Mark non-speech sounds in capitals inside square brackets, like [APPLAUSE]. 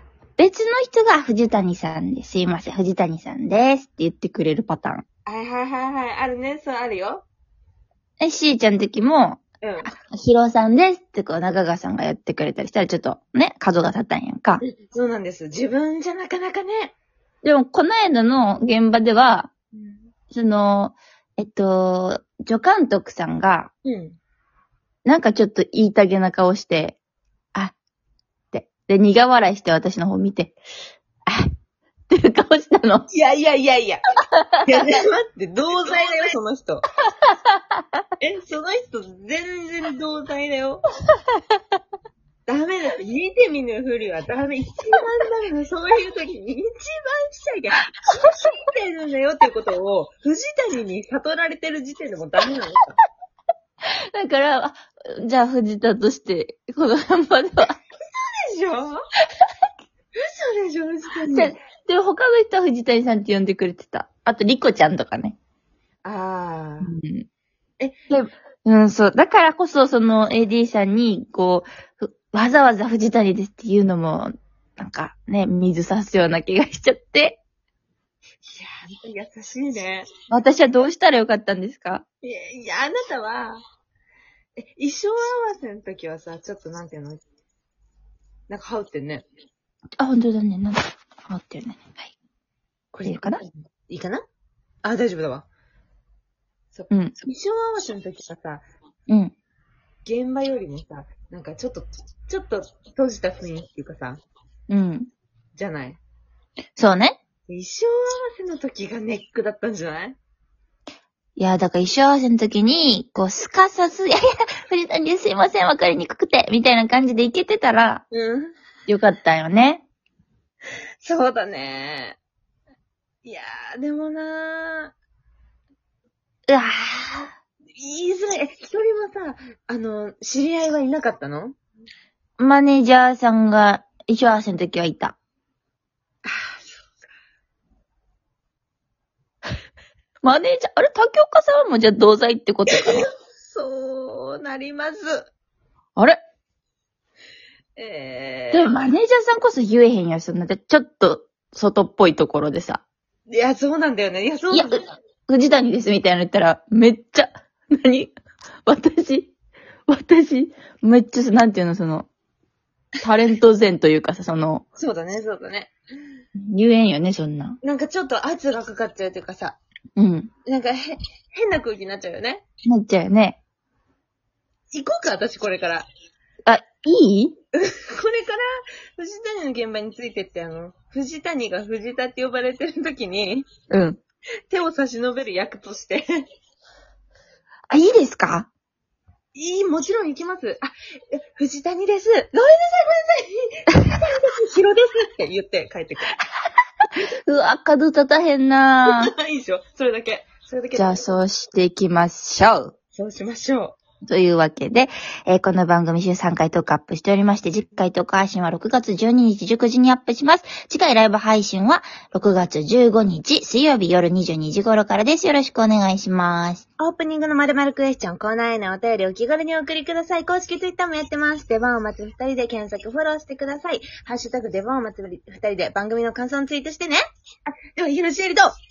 別の人が藤谷さんですいません、藤谷さんですって言ってくれるパターン。はいはいはいはい、あるね、そうあるよ。え、しーちゃんの時も、うん。ヒロさんですってこう、中川さんがやってくれたりしたら、ちょっとね、角が立たんやんか。そうなんです。自分じゃなかなかね。でも、この間の現場では、うん。その、えっと、助監督さんが、うん。なんかちょっと言いたげな顔して、あ、って。で、苦笑いして私の方見て、あ、っていう顔したの。いやいやいやいや。いや、待って、同罪だよ、その [LAUGHS] 人。え、その人、全然同罪だよ。ダメだ。見て見ぬふりはダメ。一番ダメだ。そういう時に一番しちゃいけない。聞いてるんだよっていうことを、藤谷に悟られてる時点でもうダメなのか。だから、あじゃあ藤田として、この頑張では。でしょ嘘でしょ、藤じゃあ谷。でも他の人は藤谷さんって呼んでくれてた。あと、リコちゃんとかね。あー。うん。えで、うん、そう。だからこそ、その AD さんに、こう、ふわざわざ藤谷ですっていうのも、なんかね、水差すような気がしちゃって、いや、優しいね。私はどうしたらよかったんですかいや、いや、あなたは、え、衣装合わせの時はさ、ちょっとなんていうのなんか羽織ってんね。あ、本当だね。なんか、持ってるね。はい。これいいかないいかなあ、大丈夫だわ。そう。うん。衣装合わせの時はさ、うん。現場よりもさ、なんかちょっと、ちょっと閉じた雰囲気っていうかさ、うん。じゃないそうね。衣装合わせの時がネックだったんじゃないいや、だから衣装合わせの時に、こう、すかさず、いやいや、藤谷ですいません、わかりにくくて、みたいな感じでいけてたら、うん。よかったよね。そうだね。いやー、でもなー、うわぁ。言いづらい。え一人はさ、あの、知り合いはいなかったのマネージャーさんが衣装合わせの時はいた。あマネージャー、あれ、竹岡さんもじゃあ同罪ってことかなそうなります。 [LAUGHS] あれえでもマネージャーさんこそ言えへんやし、なんかちょっと外っぽいところでさ、ー、いや、そうなんだよね。いや、そういや、なんだう藤谷ですみたいなの言ったら、めっちゃ、何 [LAUGHS] 私、私、めっちゃ、なんていうの、その、タレント前というかさ、その、そうだね、そうだね。言えんよね、そんな。なんかちょっと圧がかかっちゃうというかさ、うん。なんかへ、変な空気になっちゃうよね。なっちゃうよね。行こうか、私これから。あ、いいこれから、藤谷の現場についてって、あの、藤谷が藤田って呼ばれてる時に、うん。手を差し伸べる役と [LAUGHS] して。あ、いいですかいい、もちろん行きます。あ、え藤谷です。ごめんなさい、ごめんなさい。藤谷です。ヒロですって言って帰ってくうわ、角立たへんな [LAUGHS] ぁ。る。いいでしょそれだけ。それだけ。じゃあ、そうしていきましょう。そうしましょというわけで、えーこの番組週3回トークアップしておりまして、次回トーク配信は6月12日19時にアップします。次回ライブ配信は6月15日水曜日夜22時頃からです。よろしくお願いしますう。。オープニングのまるまるクエスチョン、コーナーへのお便りお気軽にお送りください。公式ツイッターもやってます。出番を待つ二人で検索フォローしてください。ハッシュタグ出番を待つ二人で番組の感想をツイートしてね。あ、では、広しえりと。